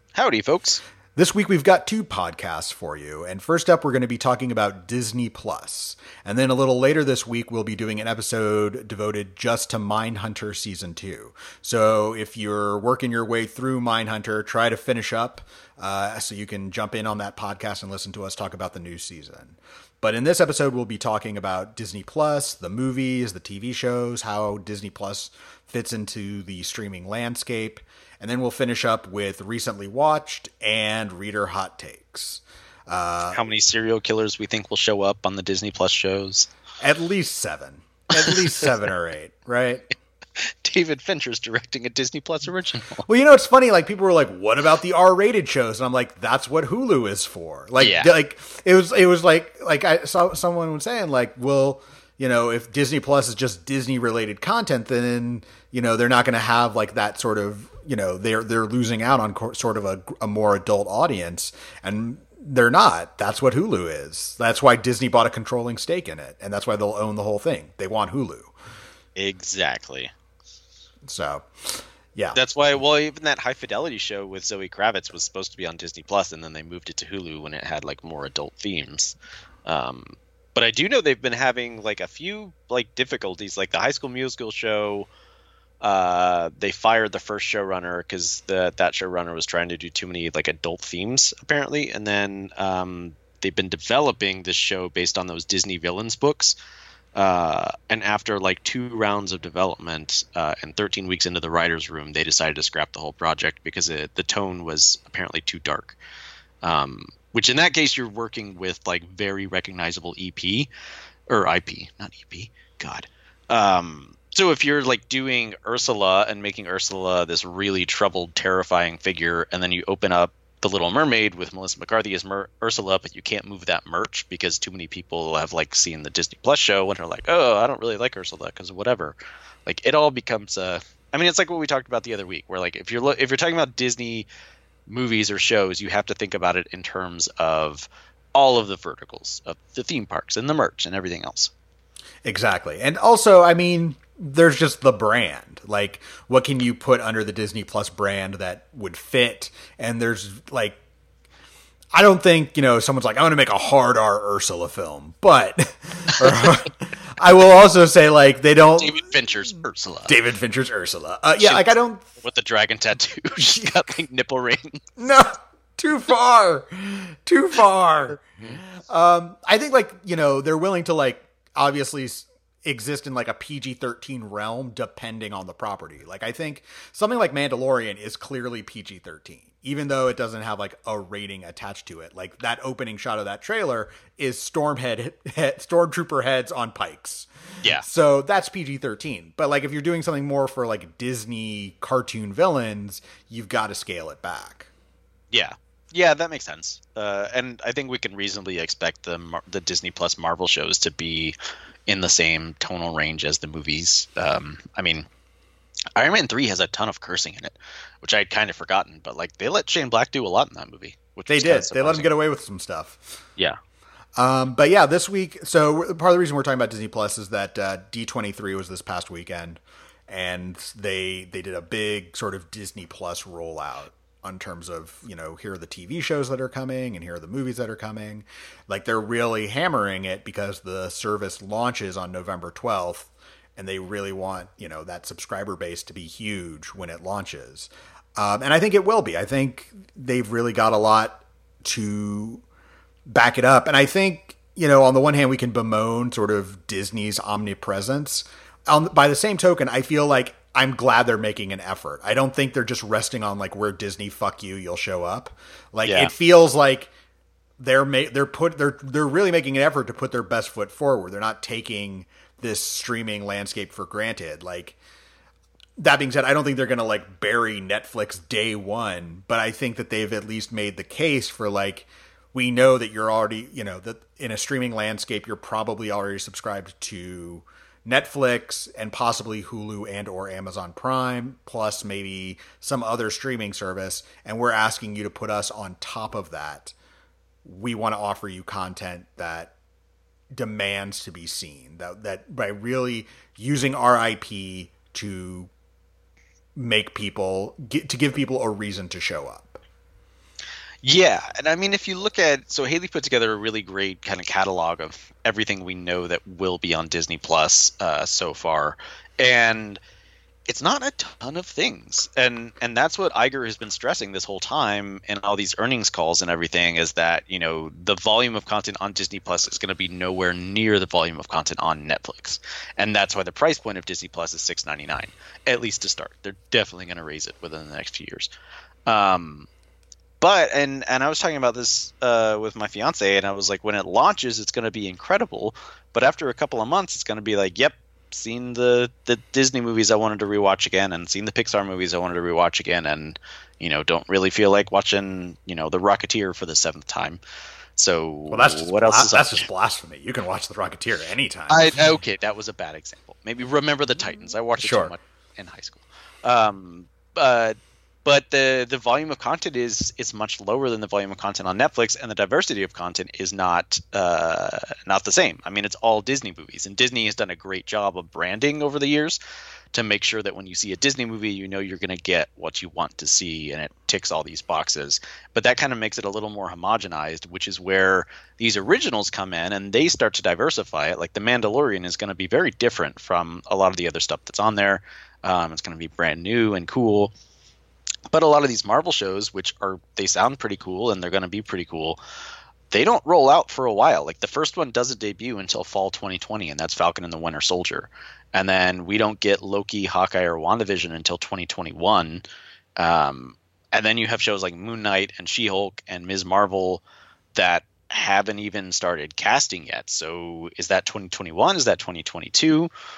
Howdy, folks. This week we've got two podcasts for you, and first up we're going to be talking about Disney Plus. And then a little later this week we'll be doing an episode devoted just to Mindhunter season two. So if you're working your way through Mindhunter, try to finish up uh, so you can jump in on that podcast and listen to us talk about the new season. But in this episode, we'll be talking about Disney Plus, the movies, the TV shows, how Disney Plus fits into the streaming landscape, and then we'll finish up with recently watched and reader hot takes. Uh, how many serial killers we think will show up on the Disney Plus shows? At least seven. At least seven or eight, right? David Fincher's directing a Disney Plus original. Well, you know, it's funny. Like people were like, "What about the R-rated shows?" And I'm like, "That's what Hulu is for." Like, yeah. like it was. It was like like I saw someone was saying like, "Well, you know, if Disney Plus is just Disney related content, then you know they're not going to have like that sort of you know they're they're losing out on co- sort of a, a more adult audience and." They're not. That's what Hulu is. That's why Disney bought a controlling stake in it, and that's why they'll own the whole thing. They want Hulu. Exactly. So, yeah. That's why. Well, even that high fidelity show with Zoe Kravitz was supposed to be on Disney Plus, and then they moved it to Hulu when it had like more adult themes. Um, but I do know they've been having like a few like difficulties, like the High School Musical show. Uh, they fired the first showrunner because that showrunner was trying to do too many like adult themes apparently, and then um, they've been developing this show based on those Disney villains books. Uh, and after like two rounds of development uh, and 13 weeks into the writer's room, they decided to scrap the whole project because it, the tone was apparently too dark. Um, which in that case, you're working with like very recognizable EP or IP, not EP. God. Um, so if you're like doing Ursula and making Ursula this really troubled, terrifying figure, and then you open up the Little Mermaid with Melissa McCarthy as Mer- Ursula, but you can't move that merch because too many people have like seen the Disney Plus show and are like, oh, I don't really like Ursula because whatever. Like it all becomes a. I mean, it's like what we talked about the other week, where like if you're lo- if you're talking about Disney movies or shows, you have to think about it in terms of all of the verticals of the theme parks and the merch and everything else. Exactly, and also, I mean, there's just the brand. Like, what can you put under the Disney Plus brand that would fit? And there's like, I don't think you know someone's like, I want to make a hard R Ursula film, but I will also say like they don't. David Fincher's Ursula. David Fincher's Ursula. Uh, yeah, like I don't. With the dragon tattoo, she's got like nipple ring. No, too far, too far. Um, I think like you know they're willing to like obviously exist in like a PG 13 realm depending on the property. Like, I think something like Mandalorian is clearly PG 13, even though it doesn't have like a rating attached to it. Like, that opening shot of that trailer is Stormhead, head, Stormtrooper heads on pikes. Yeah. So that's PG 13. But like, if you're doing something more for like Disney cartoon villains, you've got to scale it back. Yeah. Yeah, that makes sense. Uh, and I think we can reasonably expect the the Disney Plus Marvel shows to be in the same tonal range as the movies. Um, I mean, Iron Man three has a ton of cursing in it, which I had kind of forgotten. But like they let Shane Black do a lot in that movie. Which they did. They let him get away with some stuff. Yeah. Um, but yeah, this week. So part of the reason we're talking about Disney Plus is that uh, D twenty three was this past weekend, and they they did a big sort of Disney Plus rollout on terms of you know here are the TV shows that are coming and here are the movies that are coming. Like they're really hammering it because the service launches on November 12th and they really want you know that subscriber base to be huge when it launches. Um, and I think it will be. I think they've really got a lot to back it up. And I think you know on the one hand we can bemoan sort of Disney's omnipresence. On, by the same token, I feel like I'm glad they're making an effort. I don't think they're just resting on like where Disney fuck you, you'll show up. Like yeah. it feels like they're ma- they're put they're they're really making an effort to put their best foot forward. They're not taking this streaming landscape for granted. Like that being said, I don't think they're going to like bury Netflix day 1, but I think that they've at least made the case for like we know that you're already, you know, that in a streaming landscape you're probably already subscribed to Netflix and possibly Hulu and or Amazon Prime plus maybe some other streaming service and we're asking you to put us on top of that. We want to offer you content that demands to be seen. That that by really using our IP to make people get, to give people a reason to show up. Yeah, and I mean, if you look at so Haleigh put together a really great kind of catalog of everything we know that will be on Disney Plus uh, so far, and it's not a ton of things, and and that's what Iger has been stressing this whole time in all these earnings calls and everything is that you know the volume of content on Disney Plus is going to be nowhere near the volume of content on Netflix, and that's why the price point of Disney Plus is six ninety nine at least to start. They're definitely going to raise it within the next few years. Um, but and and I was talking about this uh, with my fiance, and I was like, when it launches, it's going to be incredible. But after a couple of months, it's going to be like, yep, seen the the Disney movies I wanted to rewatch again, and seen the Pixar movies I wanted to rewatch again, and you know, don't really feel like watching you know the Rocketeer for the seventh time. So well, that's just what bla- else is that's on? just blasphemy. You can watch the Rocketeer anytime. I okay, that was a bad example. Maybe remember the Titans. I watched it Sure. too much in high school. Um, but but the the volume of content is is much lower than the volume of content on Netflix, and the diversity of content is not uh, not the same. I mean, it's all Disney movies, and Disney has done a great job of branding over the years to make sure that when you see a Disney movie, you know you're going to get what you want to see, and it ticks all these boxes. But that kind of makes it a little more homogenized, which is where these originals come in and they start to diversify it. Like The Mandalorian is going to be very different from a lot of the other stuff that's on there. Um, it's going to be brand new and cool. But a lot of these Marvel shows, which are they sound pretty cool and they're going to be pretty cool, they don't roll out for a while. Like the first one doesn't debut until fall 2020, and that's Falcon and the Winter Soldier. And then we don't get Loki, Hawkeye, or WandaVision until 2021. Um, and then you have shows like Moon Knight and She Hulk and Ms. Marvel that haven't even started casting yet. So is that 2021? Is that 2022?